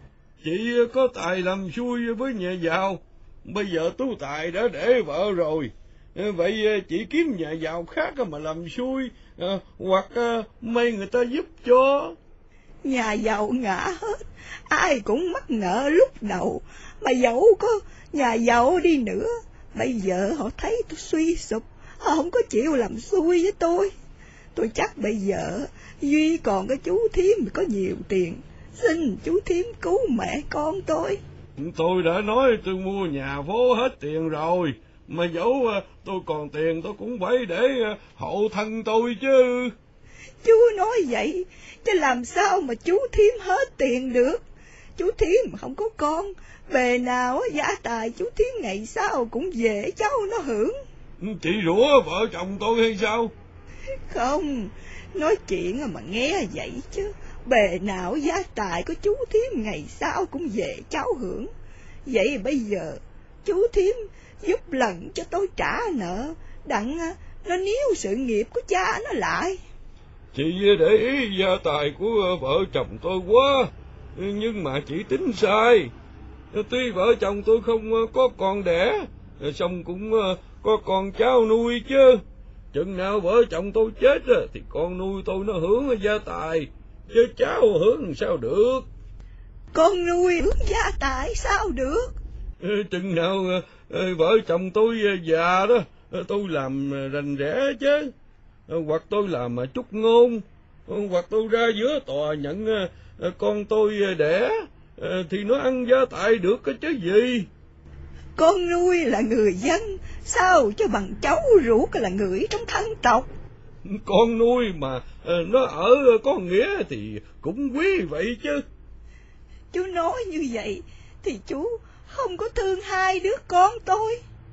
Chị có tài làm xui với nhà giàu, bây giờ tú tài đã để vợ rồi. Vậy chị kiếm nhà giàu khác mà làm xui, hoặc may người ta giúp cho. Nhà giàu ngã hết, ai cũng mắc nợ lúc đầu, mà dẫu có nhà giàu đi nữa, bây giờ họ thấy tôi suy sụp, họ không có chịu làm xui với tôi. Tôi chắc bây giờ Duy còn cái chú Thiếm có nhiều tiền, xin chú Thiếm cứu mẹ con tôi. Tôi đã nói tôi mua nhà phố hết tiền rồi, mà dẫu tôi còn tiền tôi cũng phải để hậu thân tôi chứ. Chú nói vậy, chứ làm sao mà chú Thiếm hết tiền được? Chú Thiếm không có con, bề nào gia tài chú Thiếm ngày sau cũng về cháu nó hưởng. Chị rủa vợ chồng tôi hay sao? Không, nói chuyện mà nghe vậy chứ. Bề nào gia tài của chú Thiếm ngày sau cũng về cháu hưởng. Vậy bây giờ, chú Thiếm giúp lần cho tôi trả nợ, đặng nó níu sự nghiệp của cha nó lại. Chị để ý gia tài của vợ chồng tôi quá, nhưng mà chị tính sai. Tuy vợ chồng tôi không có con đẻ, xong cũng có con cháu nuôi chứ. Chừng nào vợ chồng tôi chết thì con nuôi tôi nó hưởng gia tài, chứ cháu hưởng sao được. Con nuôi hưởng gia tài sao được? Chừng nào vợ chồng tôi già đó, tôi làm rành rẽ chứ. Hoặc tôi làm chút ngôn, hoặc tôi ra giữa tòa nhận con tôi đẻ, thì nó ăn gia tài được cái chứ gì. Con nuôi là người dân, sao cho bằng cháu ruột là người trong thân tộc. Con nuôi mà nó ở có nghĩa thì cũng quý vậy chứ. Chú nói như vậy thì chú không có thương hai đứa con tôi.